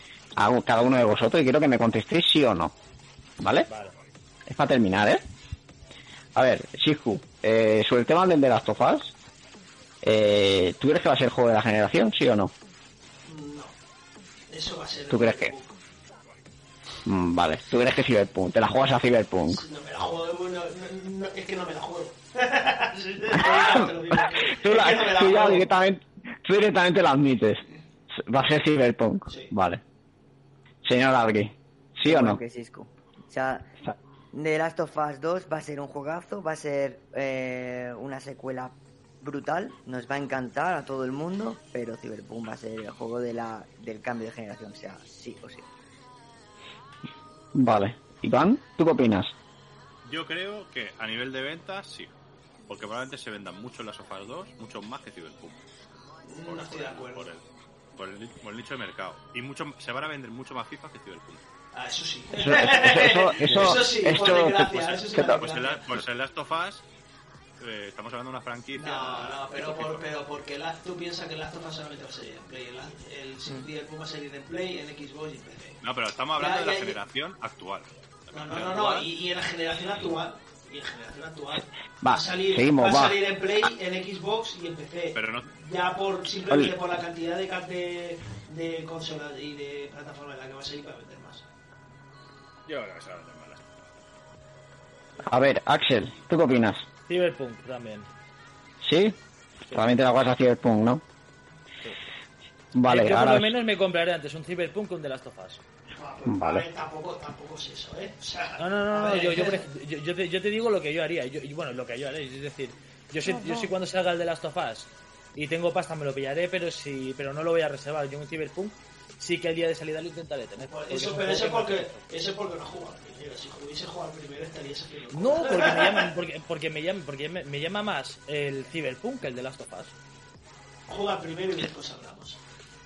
A cada uno de vosotros y quiero que me contestéis sí o no. ¿Vale? Vale. Es para terminar, ¿eh? A ver, Shiku, eh, sobre el tema del de Last of Us, eh, ¿tú crees que va a ser el juego de la generación, sí o no? No. Eso va a ser. ¿Tú crees que? Mm, vale, ¿tú crees que Cyberpunk? ¿Te la juegas a Cyberpunk? No me la juego, no, es que no me la juego. Tú, Es la- que la ya directamente, tú directamente lo admites. Va a ser Cyberpunk. Sí. Vale. Señor Argui, ¿sí o no? que Cisco. O sea, The Last of Us 2 va a ser un juegazo, va a ser eh, una secuela brutal, nos va a encantar a todo el mundo, pero Cyberpunk va a ser el juego de la, del cambio de generación, o sea, sí o sí. Vale. Iván, ¿tú qué opinas? yo creo que a nivel de ventas sí. Porque probablemente se vendan mucho las Us 2, mucho más que Cyberpunk. No estoy de acuerdo. Por el, por el, por el nicho de mercado. Y mucho, se van a vender mucho más FIFA que Cyberpunk. Ah, eso sí. Eso, eso, eso, eso, Eso sí, por eso- desgracia, eso sí ¿qué por? Pues el, pues el Last of Us, eh, estamos hablando de una franquicia. No, no, pero, por, pero porque la, tú piensas que el Last of Us solamente va a salir en Play. El, el, Cyberpunk va a salir en Play, en Xbox y en PC. No, pero estamos hablando Ya, de la ya, ya. generación actual. La No, no, no, no, y, y en la generación actual. Y en generación actual. Va, a salir, seguimos, va a salir en Play, en Xbox y en PC. Pero no, ya por simplemente Oye. por la cantidad de, de, de consolas y de plataformas en la que va a salir para vender más. yo creo que se va a vender malas. A ver, Axel, ¿tú qué opinas? Cyberpunk también. ¿Sí? También te la juegas a Cyberpunk, ¿no? Sí. Vale, Eh, yo ahora... por lo menos me compraré antes un Cyberpunk que un The Last of Us. Vale. ver, tampoco, tampoco es eso, ¿eh? O sea, No, no, no, no, ver, yo, yo, te, yo te digo lo que yo haría. Yo, y bueno, lo que yo haré. Es decir, yo sé, yo sé cuando salga el de Last of Us y tengo pasta me lo pillaré, pero si, pero no lo voy a reservar. Yo un Cyberpunk sí que el día de salida lo intentaré tener. Pues porque es eso, pero eso porque, eso es porque no juega primero. Si hubiese jugado primero estaría saliendo. No, porque me llama, porque, porque me llama, porque me, me llama más el Cyberpunk que el de Last of Us. Juega al primero y después hablamos.